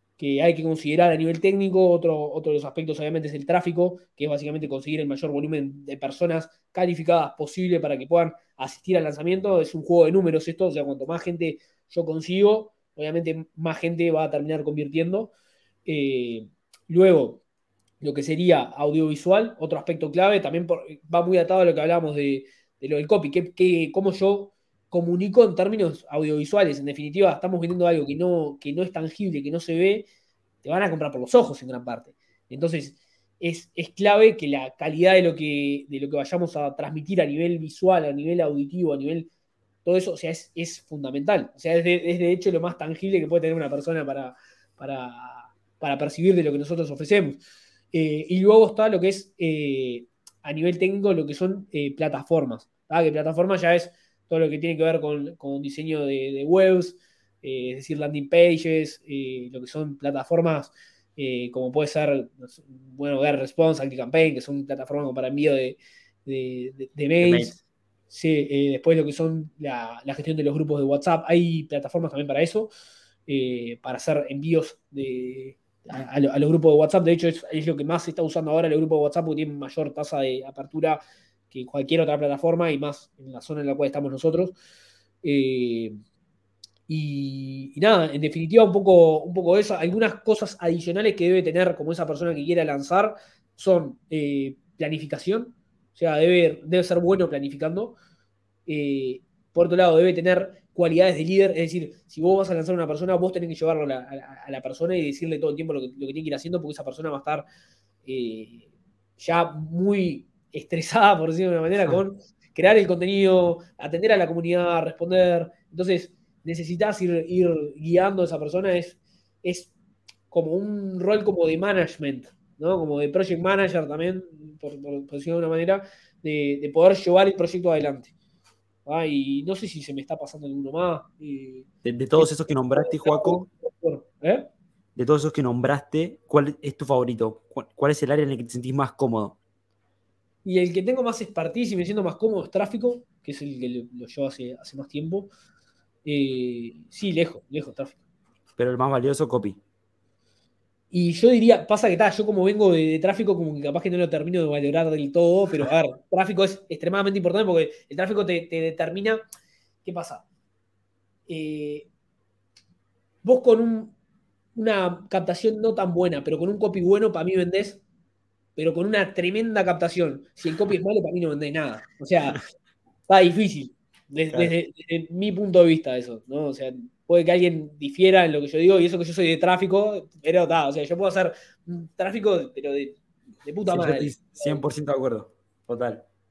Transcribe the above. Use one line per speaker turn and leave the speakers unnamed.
que hay que considerar a nivel técnico. Otro, otro de los aspectos, obviamente, es el tráfico, que es básicamente conseguir el mayor volumen de personas calificadas posible para que puedan asistir al lanzamiento. Es un juego de números esto, o sea, cuanto más gente yo consigo, obviamente más gente va a terminar convirtiendo. Eh, luego, lo que sería audiovisual, otro aspecto clave, también va muy atado a lo que hablábamos de, lo del copy, que, cómo yo comunico en términos audiovisuales. En definitiva, estamos vendiendo algo que no, que no es tangible, que no se ve, te van a comprar por los ojos en gran parte. Entonces, es, clave que la calidad de lo que, de lo que vayamos a transmitir a nivel visual, a nivel auditivo, a nivel. Todo eso, o sea, es, fundamental. O sea, es de, hecho lo más tangible que puede tener una persona para, para, percibir de lo que nosotros ofrecemos. Eh, y luego está lo que es eh, a nivel técnico, lo que son eh, plataformas. Que plataformas ya es todo lo que tiene que ver con, con diseño de, webs, eh, es decir, landing pages, eh, lo que son plataformas eh, como puede ser, bueno, Get Response, ActiveCampaign, que son plataformas para envío de, mails. después lo que son la, gestión de los grupos de WhatsApp. Hay plataformas también para eso, para hacer envíos de, a, los grupos de WhatsApp. De hecho, es, es, lo que más se está usando ahora el grupo de WhatsApp porque tiene mayor tasa de apertura cualquier otra plataforma y más en la zona en la cual estamos nosotros. Eh, y, nada, en definitiva, un poco, un poco eso. Algunas cosas adicionales que debe tener como esa persona que quiera lanzar son eh, planificación, o sea, debe, debe ser bueno planificando. Eh, por otro lado, debe tener cualidades de líder, es decir, si vos vas a lanzar a una persona, vos tenés que llevarlo a la, persona y decirle todo el tiempo lo que, tiene que ir haciendo, porque esa persona va a estar ya muy estresada, por decirlo de una manera, con crear el contenido, atender a la comunidad, responder. Entonces, necesitas ir, guiando a esa persona, es, es como un rol como de management, ¿no? Como de project manager también, por, decirlo de una manera, de, poder llevar el proyecto adelante. Ah, y no sé si se me está pasando alguno más.
de, todos esos que nombraste, Joaco, ¿eh? de todos esos que nombraste, ¿cuál es tu favorito? ¿Cuál, es el área en el que te sentís más cómodo?
Y el que tengo más expertise y me siento más cómodo es tráfico, que es el que lo, llevo hace, hace más tiempo. Eh, sí, lejos, lejos, tráfico.
Pero el más valioso, copy.
Y yo diría, pasa que está, yo como vengo de, tráfico, como que capaz que no lo termino de valorar del todo, pero a ver, tráfico es extremadamente importante porque el tráfico te, determina. ¿Qué pasa? Eh, vos con una captación no tan buena, pero con un copy bueno, para mí vendés pero con una tremenda captación. Si el copy es malo, para mí no vendés nada. O sea, está difícil. Desde, mi punto de vista, eso, ¿no? O sea, puede que alguien difiera en lo que yo digo, y eso que yo soy de tráfico, pero está, o sea, yo puedo hacer tráfico, pero de, puta madre.
100% de acuerdo, total.